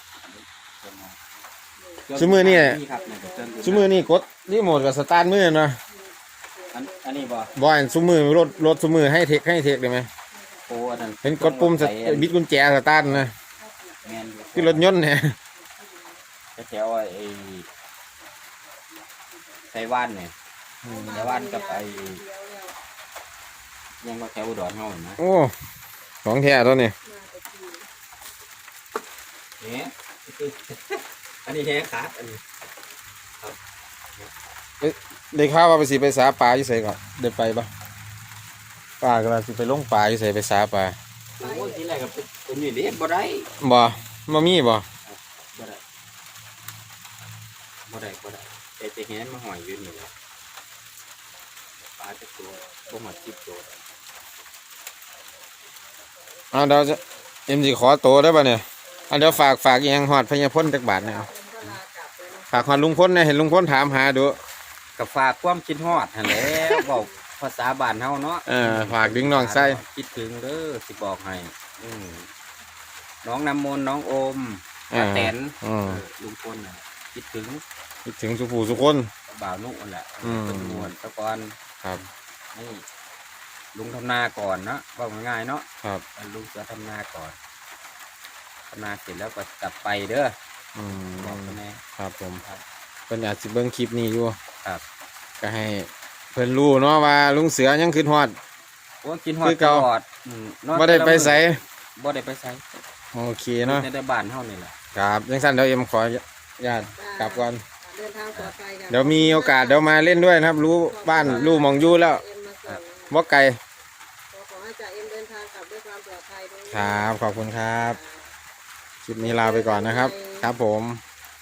ซุมื้อนี่ ครับเนี่ยเครื่องซุมือนี่กดรีโมทกับสตาร์ทมือเนาะอันอันนี้บ่บ่อันซุมือรถรถซุมือให้เทคให้เทคได้ไหมโอ้อันนั้นเห็นกดปุ่มสตบิดกุญแจสตาร์ทนะแม่นคือรถยนต์เนี่ยแถวๆไอ้ไต้หวันเนี่ยแต่ว่ากับไอ้ยังว่าแถวอุดรเฮาเห็นนะโอ้ของแท้ตัวนี้เฮ้ อันนี้แท้ขาดอันนี้ได้ข่าวว่าไปสิไปสาปลาอยู่ไสก่อนได้ไปปะป้าก็ว่าสิไปลงปลาอยู่ไสไปสาปลาโอ้ยที่แรกก็เป็นเป็นอยู่เด็บ่ได้บ่มามีบ่บ่ได้บ่ได้บ่ได้แต่จะเห็นมาหอยอยู่นี่แหละปลาจะตัวพวกมาจิบตัวเอาเดี๋ยวจะเอ็มสิขอโตได้ป่ะเนี่ยเอาเดี๋ยวฝากฝากอีหยังฮอดพญาพ่นจักบาทเนี่ยเอาฝากฮอดลุงพ่นเนี่ยเห็นลุงพ่นถามหาดูกับฝากความคิดฮอดหั่นแหล้วบอกภาษาบ้านเฮาเนาะเออฝากดึงน้องไส้คิดถึงเด้อสิบอกให้อืมน้องน้ำมนต์น้องโอมอ่าป้าแตนอืมเออลุงพลน่ะคิดถึงคิดถึงสุผู้สุคนบ่าวนุนั่นแหละอืม เป็นมวนตะกอนครับ นี่ลุงทำนาก่อนเนาะบอกง่ายๆเนาะครับ ลุงจะทำนาก่อนทำ นาเสร็จแล้วก็กลับไปเด้ออืบอกมแม่ครับผมครับ เพิ่นอาจสิเบิ่งคลิปนี้อยู่ ครับก็ให้เพิ่นรู้เนาะว่าลุงเสือยังขึ้นฮอดโอ้กินฮอดคือตเก่า ลอดอืมนอนบ่ได้ไปแต่ละไสมื้อบ่ได้ไปไสโอเคเนาะในแต่บ้านเฮานี่แหละครับจังซั่นเดี๋ยวเอ็มขออนุญาตกลับก่อน เดินทางปลอดภัยกันเดี๋ยวมีโอกาสเดี๋ยวมาเล่นด้วยนะครับ รู้บ้านรู้หมองอยู่แล้วเอ็มมาส่งบ่ไกลขอขอให้จ่าเอ็มเดินทางกลับด้วยความปลอดภัยด้วย ครับขอบคุณครับ คลิปนี้ลาไปก่อนนะครับ ครับผม